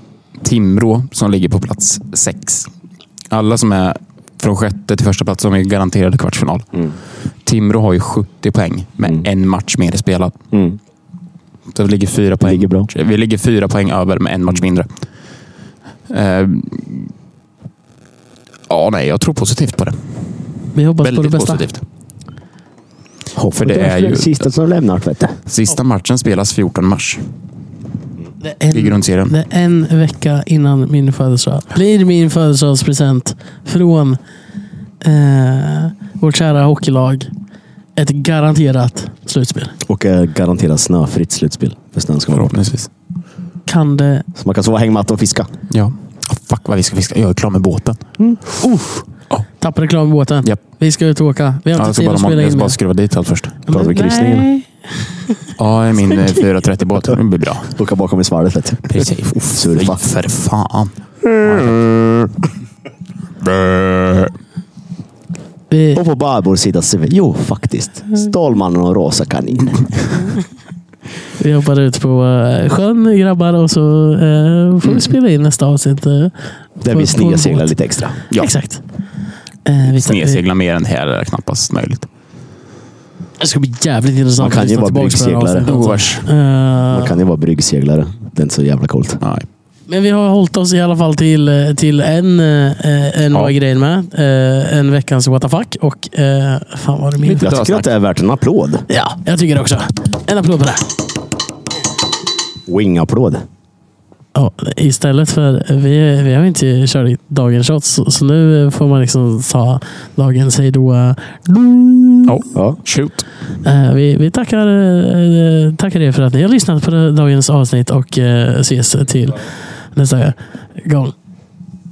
Timrå som ligger på plats sex. Alla som är från sjätte till första plats som är garanterade kvartsfinal. Timrå har ju 70 poäng med en match mer spelad. Mm. Så vi ligger fyra poäng. ligger bra. Vi ligger fyra poäng över med en match mindre. Eh, ja, nej, jag tror positivt på det. Vi hoppas på Väldigt det bästa. positivt. Hoppet För det är ju- sista som lämnat, vet du. Sista matchen spelas 14 mars Det är i en, grundserien. det är en vecka innan min födelsedag. Blir min födelsedagspresent från eh, vårt kära hockeylag ett garanterat slutspel. Och eh, garanterat snöfritt slutspel. För snön ska vara borta. Förhoppningsvis. Kan det... Så man kan sova hängmatta och fiska. Ja. Oh, fuck vad vi ska fiska. Jag är klar med båten. Tappa reklam i båten. Japp. Vi ska ut och åka. Vi har Ja, jag inte ska tid bara, att man, spela jag in ska bara mer. skruva dit allt först. Drar vi kryssningen? Nej. Ja, i min eh, 430-båt. Det blir bra. Åka bakom i svallet vet du. Precis. Oh, Surfa. fy för fan. Vi, Och på Barbors sida ser vi, jo faktiskt, Stålmannen och Rosa kaninen. vi hoppar ut på eh, sjön grabbar och så eh, får vi spela in nästa avsnitt. Eh, på- Där vi på en snedseglar båt. lite extra. Ja. Exakt. Eh, vi- Snedsegla mer än här är knappast möjligt. Det ska bli jävligt intressant. Man kan att ju lyssna vara tillbaka på det här byggseglare. avsnittet, alltså. Oh, Eh, vars. Man kan ju vara bryggseglare. Det är inte så jävla coolt. Nej. Men vi har hållit oss i alla fall till, eh, till en, eh, en Ja. var grejen med. Eh, En veckans what the fuck. Och eh, fan var det min? Jag tycker snack. att det är värt en applåd. Ja, jag tycker det också. En applåd på det. Wing-applåd. Ja, istället för, vi, vi har inte kört dagens shots, så, så nu eh, får man liksom ta dagens hej då. eh, Ja. Ja. Shoot. Eh, Vi, vi tackar, eh, tackar er för att ni har lyssnat på det- dagens avsnitt och eh, ses till nästa gång.